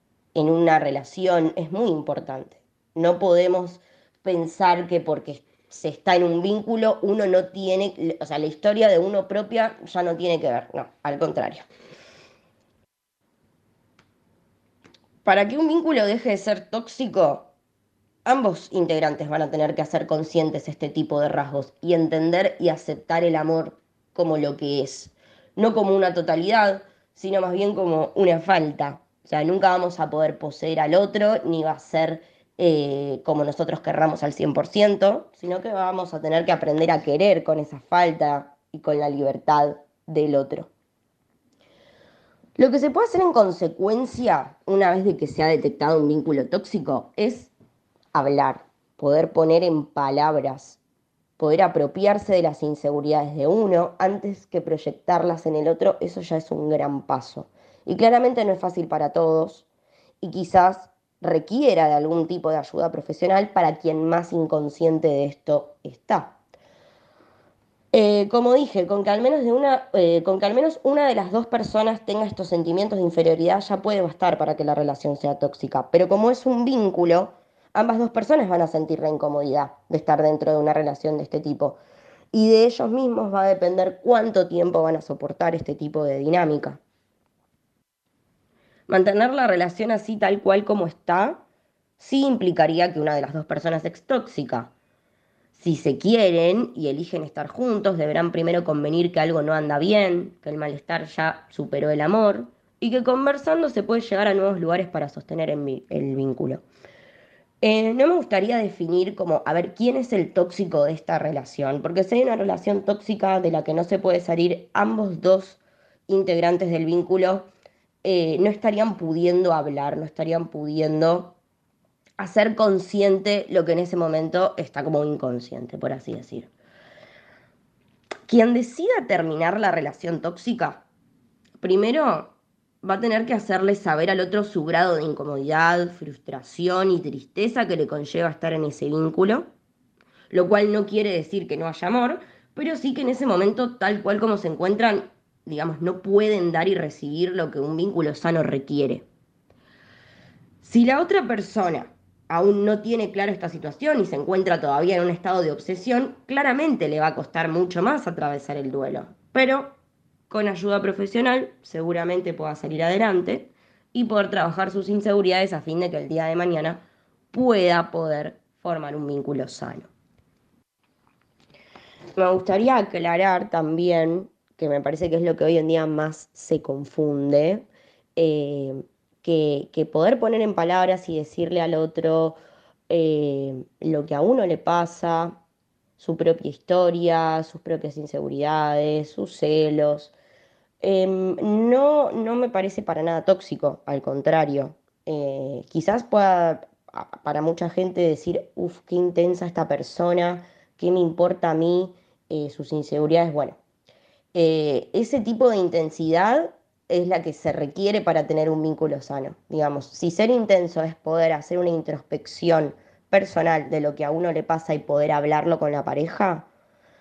en una relación es muy importante. No podemos pensar que porque se está en un vínculo uno no tiene, o sea, la historia de uno propia ya no tiene que ver, no, al contrario. Para que un vínculo deje de ser tóxico, Ambos integrantes van a tener que hacer conscientes este tipo de rasgos y entender y aceptar el amor como lo que es, no como una totalidad, sino más bien como una falta. O sea, nunca vamos a poder poseer al otro, ni va a ser eh, como nosotros querramos al 100%, sino que vamos a tener que aprender a querer con esa falta y con la libertad del otro. Lo que se puede hacer en consecuencia, una vez de que se ha detectado un vínculo tóxico, es hablar, poder poner en palabras, poder apropiarse de las inseguridades de uno antes que proyectarlas en el otro, eso ya es un gran paso. Y claramente no es fácil para todos y quizás requiera de algún tipo de ayuda profesional para quien más inconsciente de esto está. Eh, como dije, con que, al menos de una, eh, con que al menos una de las dos personas tenga estos sentimientos de inferioridad ya puede bastar para que la relación sea tóxica. Pero como es un vínculo, ambas dos personas van a sentir la incomodidad de estar dentro de una relación de este tipo. Y de ellos mismos va a depender cuánto tiempo van a soportar este tipo de dinámica. Mantener la relación así tal cual como está sí implicaría que una de las dos personas es tóxica. Si se quieren y eligen estar juntos, deberán primero convenir que algo no anda bien, que el malestar ya superó el amor y que conversando se puede llegar a nuevos lugares para sostener el vínculo. Eh, no me gustaría definir como, a ver, quién es el tóxico de esta relación, porque si hay una relación tóxica de la que no se puede salir, ambos dos integrantes del vínculo eh, no estarían pudiendo hablar, no estarían pudiendo hacer consciente lo que en ese momento está como inconsciente, por así decir. Quien decida terminar la relación tóxica, primero va a tener que hacerle saber al otro su grado de incomodidad, frustración y tristeza que le conlleva estar en ese vínculo, lo cual no quiere decir que no haya amor, pero sí que en ese momento, tal cual como se encuentran, digamos, no pueden dar y recibir lo que un vínculo sano requiere. Si la otra persona aún no tiene claro esta situación y se encuentra todavía en un estado de obsesión, claramente le va a costar mucho más atravesar el duelo. Pero con ayuda profesional seguramente pueda salir adelante y poder trabajar sus inseguridades a fin de que el día de mañana pueda poder formar un vínculo sano. Me gustaría aclarar también, que me parece que es lo que hoy en día más se confunde, eh, que, que poder poner en palabras y decirle al otro, eh, lo que a uno le pasa, su propia historia, sus propias inseguridades, sus celos. Em, no, no me parece para nada tóxico, al contrario. Eh, quizás pueda a- para mucha gente decir, uff, qué intensa esta persona, qué me importa a mí, eh, sus inseguridades. Bueno, eh, ese tipo de intensidad es la que se requiere para tener un vínculo sano. Digamos, si ser intenso es poder hacer una introspección personal de lo que a uno le pasa y poder hablarlo con la pareja,